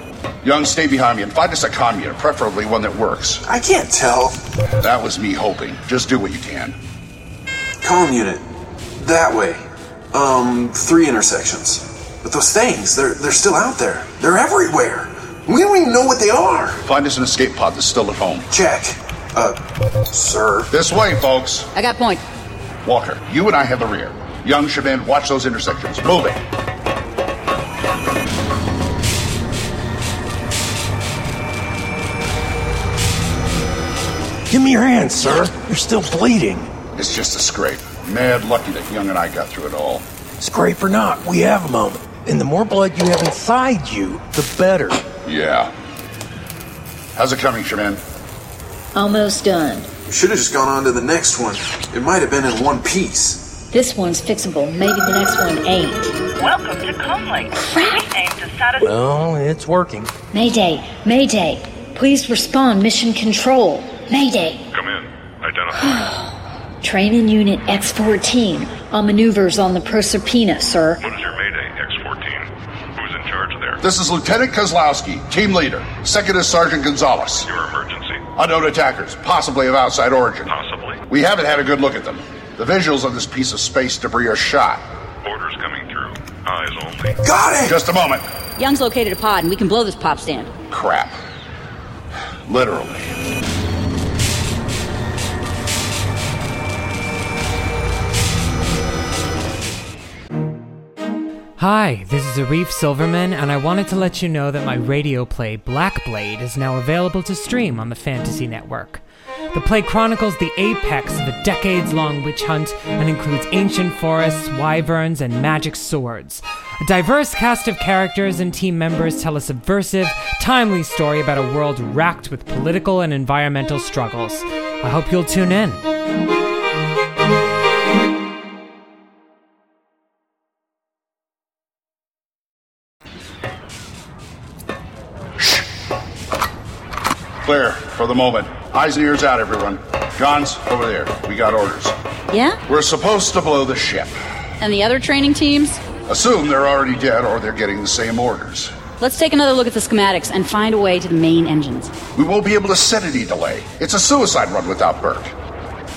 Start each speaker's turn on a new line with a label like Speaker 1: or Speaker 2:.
Speaker 1: Young, stay behind me and find us a commune, preferably one that works.
Speaker 2: I can't tell.
Speaker 1: That was me hoping. Just do what you can.
Speaker 2: Comm unit. That way. Um, three intersections. But those things, they're, they're still out there. They're everywhere. We don't even know what they are.
Speaker 1: Find us an escape pod that's still at home.
Speaker 2: Check. Uh, sir.
Speaker 1: This way, folks.
Speaker 3: I got point.
Speaker 1: Walker, you and I have the rear. Young, Shaman, watch those intersections. Move it.
Speaker 4: Give me your hand, sir. You're still bleeding.
Speaker 1: It's just a scrape. Mad lucky that Young and I got through it all.
Speaker 4: Scrape or not, we have a moment. And the more blood you have inside you, the better.
Speaker 1: Yeah. How's it coming, Shaman?
Speaker 5: Almost done.
Speaker 2: We should have just gone on to the next one. It might have been in one piece.
Speaker 5: This one's fixable. Maybe the next one ain't.
Speaker 6: Welcome to Comlink. We aim to satisfy.
Speaker 4: Well, it's working.
Speaker 5: Mayday. Mayday. Please respond. Mission control. Mayday.
Speaker 7: Come in. Identify.
Speaker 5: Training Unit X 14 on maneuvers on the Proserpina, sir.
Speaker 7: what is your Mayday, X-14? Who's in charge there?
Speaker 1: This is Lieutenant Kozlowski, team leader. Second is Sergeant Gonzalez.
Speaker 7: Your emergency.
Speaker 1: Unknown attackers, possibly of outside origin.
Speaker 7: Possibly.
Speaker 1: We haven't had a good look at them. The visuals of this piece of space debris are shot.
Speaker 7: Orders coming through. Eyes only.
Speaker 2: Got it!
Speaker 1: Just a moment.
Speaker 3: Young's located a pod, and we can blow this pop stand.
Speaker 1: Crap. Literally.
Speaker 8: Hi, this is Arif Silverman, and I wanted to let you know that my radio play Black Blade is now available to stream on the Fantasy Network. The play chronicles the apex of a decades long witch hunt and includes ancient forests, wyverns, and magic swords. A diverse cast of characters and team members tell a subversive, timely story about a world racked with political and environmental struggles. I hope you'll tune in.
Speaker 1: Clear for the moment. Eyes and ears out, everyone. John's over there. We got orders.
Speaker 3: Yeah?
Speaker 1: We're supposed to blow the ship.
Speaker 3: And the other training teams?
Speaker 1: Assume they're already dead or they're getting the same orders.
Speaker 3: Let's take another look at the schematics and find a way to the main engines.
Speaker 1: We won't be able to set any delay. It's a suicide run without Burke.